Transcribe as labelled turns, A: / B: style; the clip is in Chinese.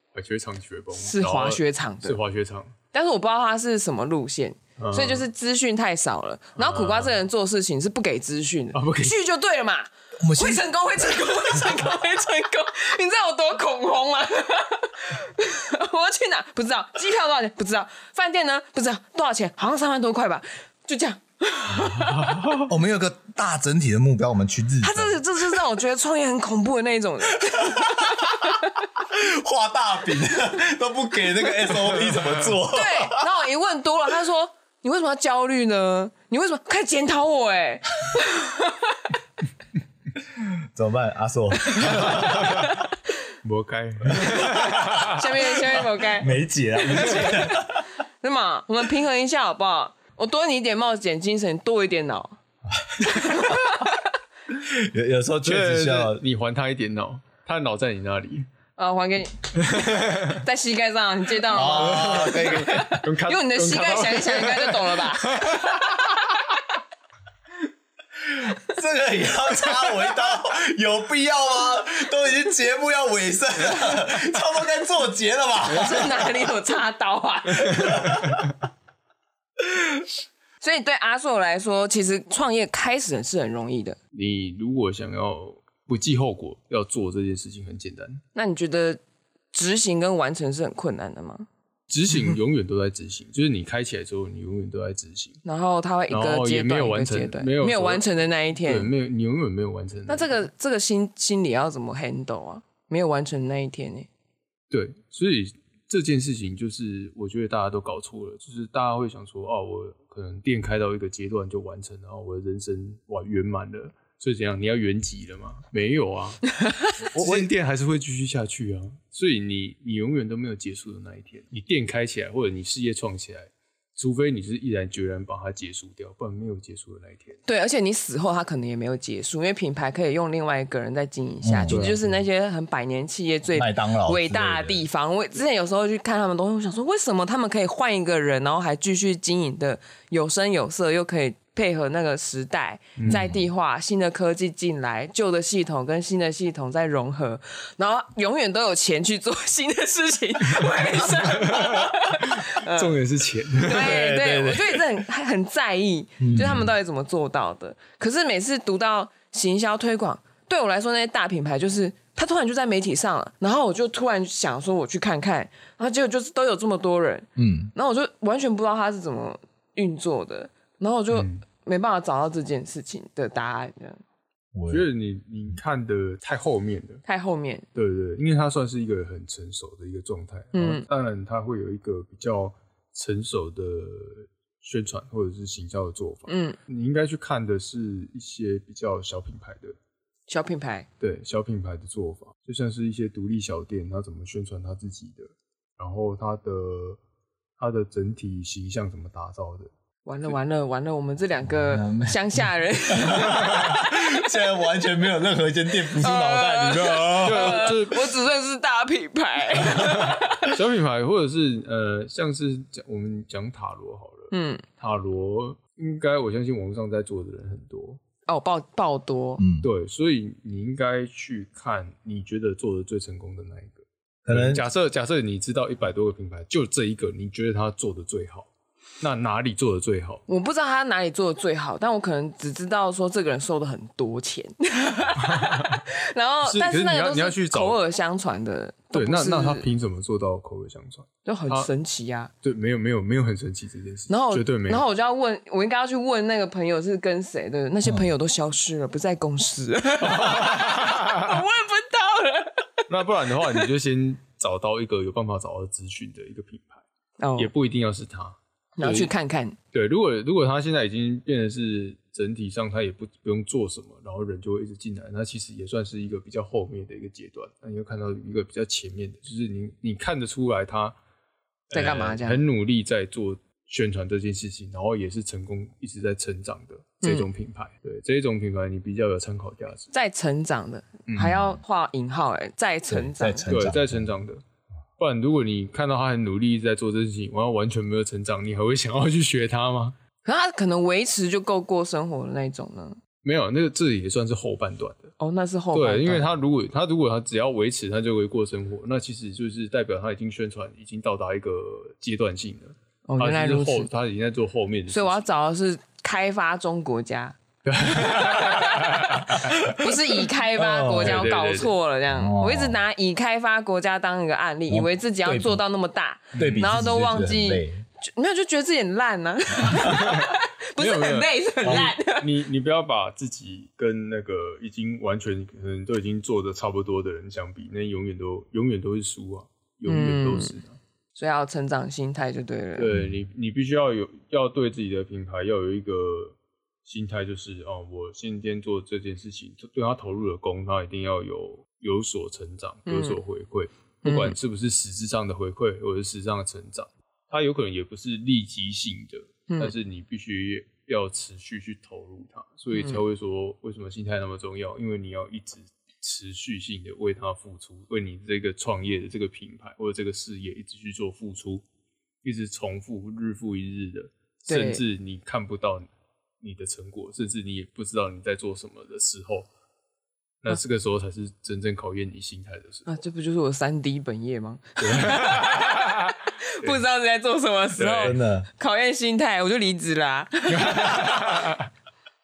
A: 滑雪场雪崩
B: 嗯是滑雪，场
A: 然后是
B: 的，
A: 滑雪场。
B: 但是我不知道他是什么路线。
A: 嗯
B: 所以就是资讯太少了，然后苦瓜这个人做事情是不给资讯的
A: 啊不，给
B: 去就对了嘛，
C: 我们
B: 会
C: 先
B: 成功，会成功，会成功，会成功！你知道我多恐慌吗？ 我要去哪？不知道。机票多少钱？不知道。饭店呢？不知道多少钱？好像三万多块吧。就这样。
C: 我们有个大整体的目标，我们去日
B: 他这
C: 本
A: 嗯
B: 是这是让我觉得创业很恐怖的那一 种人。
C: 画大饼， 都不给那个 SOP 怎么做。
B: 对，然后我一问多了，他说：“你为什么要焦虑呢？你为什么快检讨我、欸？”哎，
C: 怎么办？阿硕
A: 摩开，
B: 下面下面我该
C: 没解 啊，无解
B: 那么我们平衡一下好不好？我多你一点冒险精神，多一点脑。
C: 有有时候确实需要
A: 对对对你还他一点脑，他的脑在你 那里，
B: 啊，还 给你，在膝盖上，你接到了吗？
C: 啊，可以可以。
A: 用看
B: 用你的膝盖想一
A: 用看
B: 想，应该就懂了吧？
A: 哦
C: 这个也要插我一刀，有必要吗？都已经节目要尾声了，差不多该做结了吧？
B: 这哪里有插刀啊？所以对阿硕来说，其实创业开始是很容易的。
A: 你如果想要不计后果要做这件事情，很简单，
B: 那你觉得执行跟完成是很困难的吗？
A: 执行永远都在执行，就是你开起来之后，你永远都在执 行。
B: 然后他会一
A: 然
B: 个
A: 后
B: 阶
A: 哦也没
B: 段
A: 有
B: 一个
A: 完成
B: 阶段，
A: 没有
B: 没有
A: 说
B: 完成的那一
A: 对，
B: 天。
A: 没有，你永远没有完成。
B: 那这个这个心心理要怎么 handle 啊？没有完成那一天呢、
A: 对，所以这件事情就是我觉得大家都搞错了，就是大家会想说，哦，我可能店开到一个阶段就完成了，然后我的人生哇圆满了，所以怎样？你要圆寂了吗？没有啊，我我店还是会继续下去啊，所以你你永远都没有结束的那一天，你店开起来或者你事业创起来。除非你是毅然决然把它结束掉，不然没有结束的那一天。
B: 对，而且你死后，他可能也没有结束，因为品牌可以用另外一个人再经营下去，
A: 嗯对啊
B: 这就是那些很百年企业最
C: 麦当劳之类的
B: 伟大的地方。我之前有时候去看他们东西，我想说，为什么他们可以换一个人，然后还继续经营的有声有色，又可以配合那个时代
C: 嗯
B: 在地化，新的科技进来，旧的系统跟新的系统在融合，然后永远都有钱去做新的事情， 为什么？
A: 重点是钱，
B: 对
C: 对嗯
B: 对，
C: 对
B: 我对这很很在意，就他们到底怎么做到的。可是每次读到行销推广，对我来说那些大品牌就是。他突然就在媒体上了，然后我就突然想说我去看看，然后结果就是都有这么多人，
C: 嗯，
B: 然后我就完全不知道他是怎么运作的，然后我就
C: 嗯
B: 没办法找到这件事情的答案，这样
C: 我
A: 我觉得你你看的太后面了。
B: 太后面，
A: 对对，因为它算是一个很成熟的一个状态，
B: 嗯
A: 嗯，当然它会有一个比较成熟的宣传或者是行销的做法。
B: 嗯，
A: 你应该去看的是一些比较小品牌的，
B: 小品牌，
A: 对小品牌的做法，就像是一些独立小店，它怎么宣传它自己的，然后它的它的整体形象怎么打造的，
B: 完了完了完了，我们这两个
C: 完了
B: 乡 下人，
C: 现在完全没有任何一间店
A: 呃
C: 浮出脑袋，你知道吗？
A: 对，啊就是
B: 我只认识大品牌，
A: 小品牌，或者是呃，像是讲我们讲塔罗好了，
B: 嗯，
A: 塔罗应该我相信网络上在做的人很多，
B: 哦，爆爆多，
C: 嗯，
A: 对，所以你应该去看你觉得做的最成功的那一个。
C: 可能
A: 假设假设你知道一百多个品牌，就这一个你觉得他做的最好，那哪里做的最好？
B: 我不知道他哪里做的最好，但我可能只知道说这个人收的很多 钱，然后
A: 是
B: 但
A: 可是
B: 那
A: 你
B: 个
A: 要
B: 都
A: 你要去找
B: 口耳相传的，
A: 对，
B: 都不
A: 那
B: 是
A: 那他凭什么做到口耳相传？
B: 就很
A: 他
B: 神奇啊。
A: 对，没有没有没有很神奇这件事，
B: 然后
A: 绝对没有。
B: 然后我就要问，我应该要去问那个朋友是跟谁的，那些朋友都消失了，不在公 司， 我问不到了。
A: 那不然的话，你就先找到一个有办法找到资讯的一个品牌，
B: 哦
A: 也，不一定要是他。
B: 然后去看看，
A: 对，如果如果他现在已经变得是整体上他也不不用做什么，然后人就会一直进来，那其实也算是一个比较后面的一个阶段。那你会看到一个比较前面的，就是你你看得出来他呃
B: 在干嘛这样
A: 很努力在做宣传这件事情，然后也是成功一直在成长
B: 嗯
A: 的这种品牌。对，这种品牌你比较有参考价值。
B: 在成长的，还要画引号哎、在成长
C: 在，成
A: 对，
C: 长，
A: 在成长的。不然，如果你看到他很努力在做这件事情，然后完全没有成长，你还会想要去学他吗？
B: 可是他可能维持就够过生活的那一种呢。
A: 没有，那个这也算是后半段的。
B: 哦，那是后半
A: 对，因为
B: 段
A: 他如果他如果他只要维持，他就会过生活，那其实就是代表他已经宣传已经到达一个阶段性了。
B: 哦
A: 他
B: 原来
A: 就是
B: 如此
A: 后，他已经在做后面的事情。
B: 所以我要找的是开发中国 家，不是已开发国家，
A: 哦
B: 我
A: 对对对
B: 搞错了这样。
C: 哦
B: 我一直拿已开发国家当一个案例，以为自己要做到那么大，
C: 对比，
B: 然后都忘记，就没有就觉得自己很烂 呢，不是
A: 没有哦
B: 很累，是很烂。
A: 你你不要把自己跟那个已经完全可能都已经做的差不多的人相比，那永远都永远都是输啊，永远都
B: 嗯
A: 是啊、
B: 所以要有成长心态就对了。
A: 对你，你必须要有要对自己的品牌要有一个心态，就是哦，我今天做这件事情，对他投入的功，他一定要有有所成长，
B: 嗯
A: 有所回馈，不管是不是实质上的回馈，或者是实质上的成长，它有可能也不是立即性的，
B: 嗯
A: 但是你必须要持续去投入它，所以
B: 嗯
A: 才会说为什么心态那么重要，因为你要一直。持续性的为它付出，为你这个创业的这个品牌或者这个事业一直去做付出，一直重复日复一日的，
B: 对
A: 甚至你看不到你的成果，甚至你也不知道你在做什么的时候，
B: 啊
A: 那这个时候才是 真正考验你心态的时候。
B: 啊，这不就是我三 D 本业吗？ 不知道你在做什么时候，
A: 对
C: 真的
B: 考验心态，我就离职啊啦、